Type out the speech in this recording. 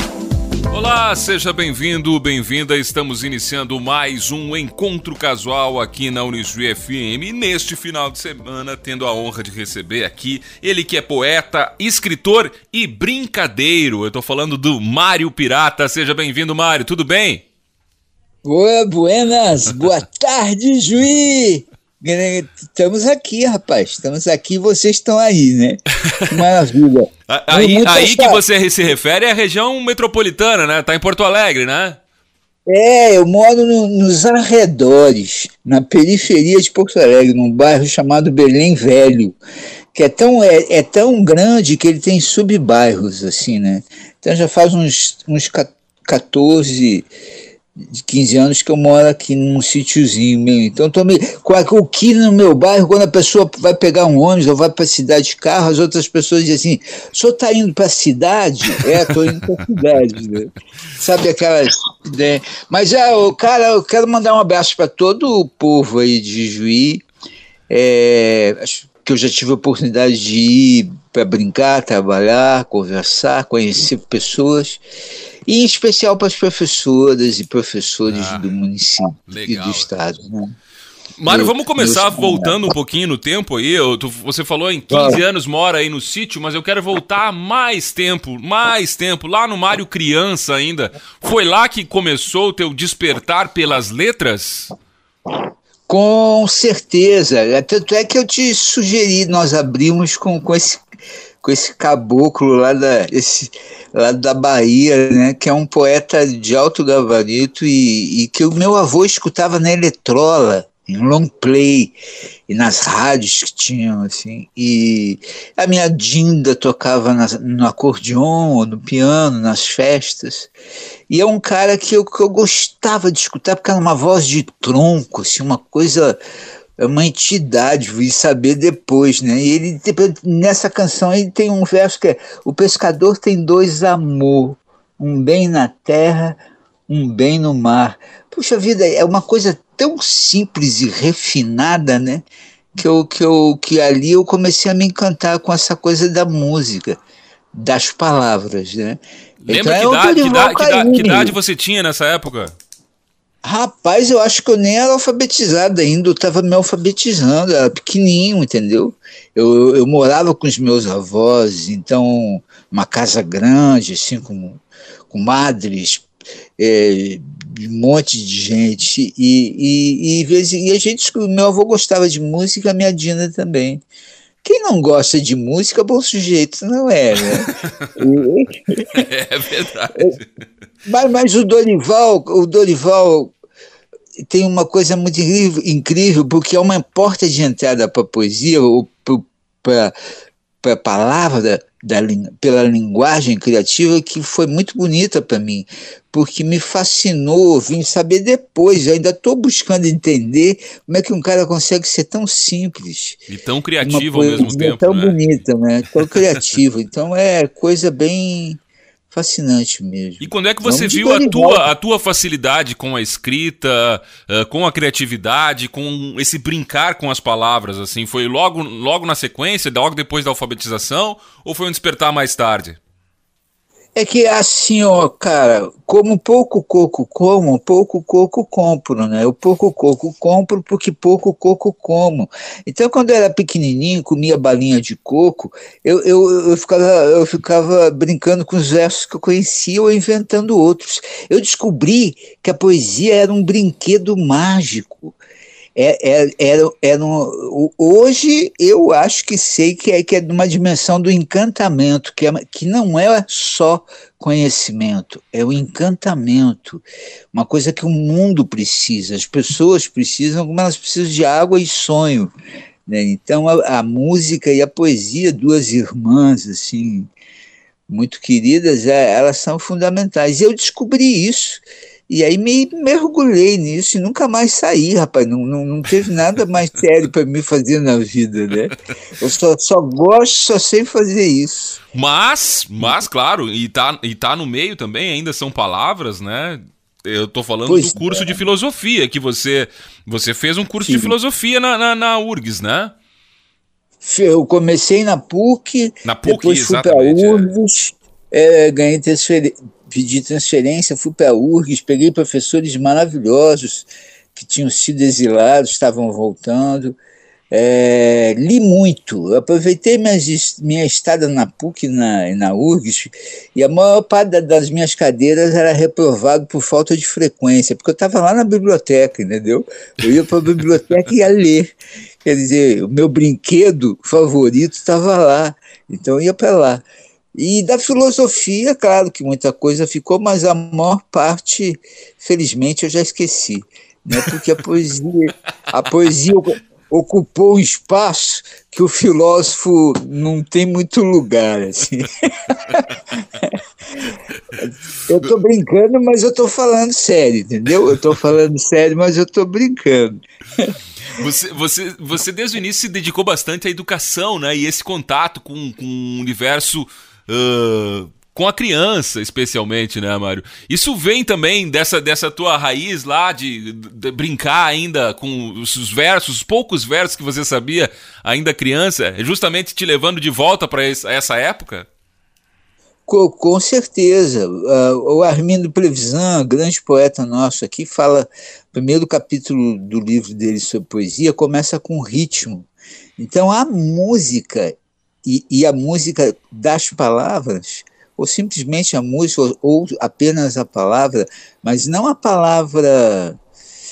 Olá, seja bem-vindo, bem-vinda. Estamos iniciando mais um encontro casual aqui na Unijuí FM. E neste final de semana, tendo a honra de receber aqui ele que é poeta, escritor e brincadeiro. Eu tô falando do Mário Pirata. Seja bem-vindo, Mário. Tudo bem? Boa, buenas, boa tarde, Juí! Estamos aqui, rapaz. Estamos aqui vocês estão aí, né? Maravilha. aí aí que você se refere é a região metropolitana, né? Tá em Porto Alegre, né? É, eu moro no, nos arredores, na periferia de Porto Alegre, num bairro chamado Belém Velho, que é tão, é, é tão grande que ele tem subbairros, assim, né? Então já faz uns, uns 14 de 15 anos que eu moro aqui num sítiozinho meu. Então, tô com o que no meu bairro, quando a pessoa vai pegar um ônibus ou vai para a cidade de carro, as outras pessoas dizem assim: o senhor está indo para a cidade? É, estou indo para a cidade. Né? Sabe aquelas. Né? Mas, é, cara, eu quero mandar um abraço para todo o povo aí de Juí. É, acho que eu já tive a oportunidade de ir para brincar, trabalhar, conversar, conhecer pessoas e em especial para as professoras e professores ah, do município legal, e do estado. Né? Mário, vamos começar voltando um pouquinho no tempo aí. Eu, tu, você falou em 15 anos mora aí no sítio, mas eu quero voltar mais tempo, mais tempo, lá no Mário criança ainda. Foi lá que começou o teu despertar pelas letras? Com certeza. Tanto é que eu te sugeri, nós abrimos com, com esse com esse caboclo lá da, esse, lá da Bahia, né, que é um poeta de alto gabarito e, e que o meu avô escutava na Eletrola, em long play, e nas rádios que tinham, assim, e a minha Dinda tocava na, no acordeon ou no piano, nas festas, e é um cara que eu, que eu gostava de escutar, porque era uma voz de tronco, assim, uma coisa uma entidade, vi saber depois, né? E ele nessa canção ele tem um verso que é: o pescador tem dois amor, um bem na terra, um bem no mar. Puxa vida, é uma coisa tão simples e refinada, né? Que eu, que eu que ali eu comecei a me encantar com essa coisa da música, das palavras, né? Lembra então, que, é idade, que, idade, que idade você tinha nessa época? Rapaz, eu acho que eu nem era alfabetizado ainda, eu estava me alfabetizando, era pequenininho, entendeu? Eu, eu morava com os meus avós, então, uma casa grande, assim, com, com madres, é, um monte de gente, e, e, e, e a gente, meu avô gostava de música, minha Dina também. Quem não gosta de música, bom sujeito não é, né? é verdade. Mas, mas o Dorival, o Dorival tem uma coisa muito incrível, porque é uma porta de entrada para a poesia, para a palavra, da, pela linguagem criativa, que foi muito bonita para mim, porque me fascinou, vim saber depois, eu ainda estou buscando entender como é que um cara consegue ser tão simples. E tão criativo ao mesmo tempo. Tão né? bonita, né? Tão criativo. Então é coisa bem fascinante mesmo. E quando é que você Vamos viu a tua, a tua facilidade com a escrita, uh, com a criatividade, com esse brincar com as palavras, assim? Foi logo, logo na sequência, logo depois da alfabetização, ou foi um despertar mais tarde? É que assim, ó, cara, como pouco coco como, pouco coco compro, né? Eu pouco coco compro porque pouco coco como. Então, quando eu era pequenininho, comia balinha de coco, eu, eu, eu, ficava, eu ficava brincando com os versos que eu conhecia ou inventando outros. Eu descobri que a poesia era um brinquedo mágico é, é, era, era um, hoje eu acho que sei que é, que é numa dimensão do encantamento, que, é, que não é só conhecimento, é o encantamento, uma coisa que o mundo precisa, as pessoas precisam, como elas precisam de água e sonho. Né? Então a, a música e a poesia, duas irmãs assim, muito queridas, é, elas são fundamentais. Eu descobri isso e aí me mergulhei nisso e nunca mais saí, rapaz. Não, não, não teve nada mais sério para me fazer na vida, né? Eu só, só gosto, só sei fazer isso. Mas, mas, claro, e tá, e tá no meio também, ainda são palavras, né? Eu tô falando pois do curso é. de filosofia, que você você fez um curso Sim. de filosofia na, na, na, URGS, né? Eu comecei na PUC, na PUC depois fui para a URGS, é. É, ganhei transfer... pedi transferência, fui para a URGS, peguei professores maravilhosos que tinham sido exilados, estavam voltando. É, li muito, aproveitei minhas, minha estada na PUC e na, na URGS, e a maior parte das minhas cadeiras era reprovado por falta de frequência, porque eu estava lá na biblioteca, entendeu? Eu ia para a biblioteca e ia ler. Quer dizer, o meu brinquedo favorito estava lá, então eu ia para lá. E da filosofia, claro que muita coisa ficou, mas a maior parte, felizmente, eu já esqueci. Né? Porque a poesia, a poesia ocupou um espaço que o filósofo não tem muito lugar. Assim. eu estou brincando, mas eu estou falando sério, entendeu? Eu estou falando sério, mas eu estou brincando. Você, você, você desde o início se dedicou bastante à educação, né? E esse contato com, com o universo uh, com a criança, especialmente, né, Mário? Isso vem também dessa, dessa tua raiz lá de, de, brincar ainda com os versos, os poucos versos que você sabia ainda criança, é justamente te levando de volta para essa época? Com, com certeza. Uh, o Armindo Previsan, grande poeta nosso aqui, fala, primeiro capítulo do livro dele sobre poesia começa com ritmo. Então a música e, e a música das palavras ou simplesmente a música, ou, ou apenas a palavra, mas não a palavra